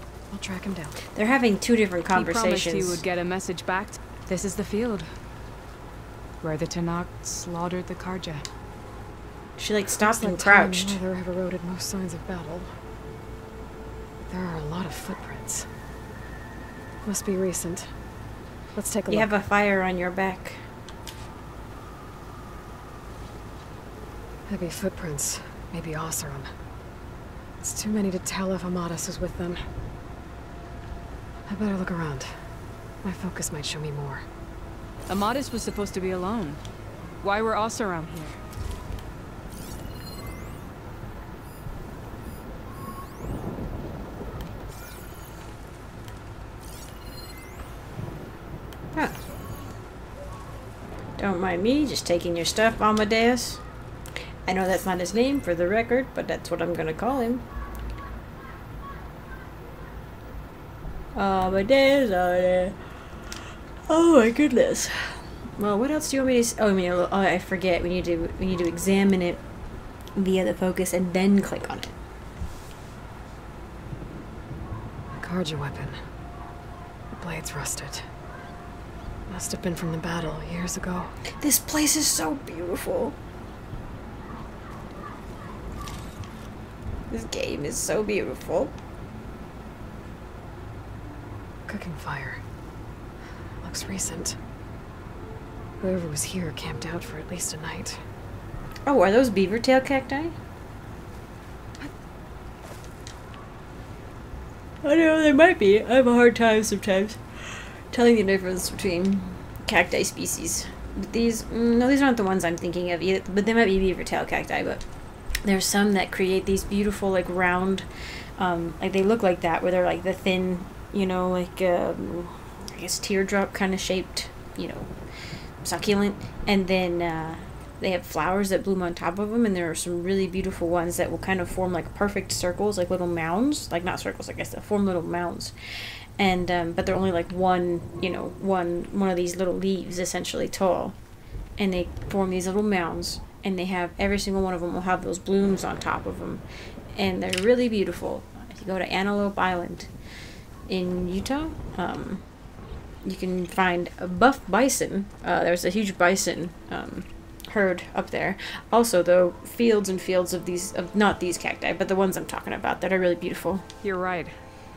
I'll track him down. They're having two different conversations. He promised conversations. he would get a message back. This is the field. Where the Tenakth slaughtered the Carja. She like stopped Looks and like time and crouched. weather have eroded most signs of battle. There are a lot of footprints. Must be recent. Let's take a You look. have a fire on your back. Heavy footprints. Maybe Oseram. It's too many to tell if Amadis is with them. I better look around. My focus might show me more. Amadis was supposed to be alone. Why were Oseram here? Huh. Don't mind me just taking your stuff, Amadeus. I know that's not his name for the record, but that's what I'm gonna call him. Oh, Amadeus, Amadeus. Oh my goodness. Well, what else do you want me to? Oh, I mean, oh, I forget. We need to we need to examine it via the focus and then click on it. A your weapon. The blade's rusted. Must have been from the battle years ago. This place is so beautiful. This game is so beautiful. Cooking fire. Looks recent. Whoever was here camped out for at least a night. Oh, are those beaver tail cacti? I don't know they might be. I have a hard time sometimes telling the difference between cacti species. But these, mm, no, these aren't the ones I'm thinking of either. But they might be beaver tail cacti. But there's some that create these beautiful, like round, um, like they look like that, where they're like the thin, you know, like um, I guess teardrop kind of shaped, you know, succulent, and then uh, they have flowers that bloom on top of them, and there are some really beautiful ones that will kind of form like perfect circles, like little mounds, like not circles, I guess, that form little mounds, and um, but they're only like one, you know, one one of these little leaves essentially tall, and they form these little mounds, and they have every single one of them will have those blooms on top of them, and they're really beautiful. If you go to Antelope Island in Utah, um, you can find a buff bison. Uh, there's a huge bison um, herd up there. Also, though, fields and fields of these, of not these cacti, but the ones I'm talking about that are really beautiful. You're right.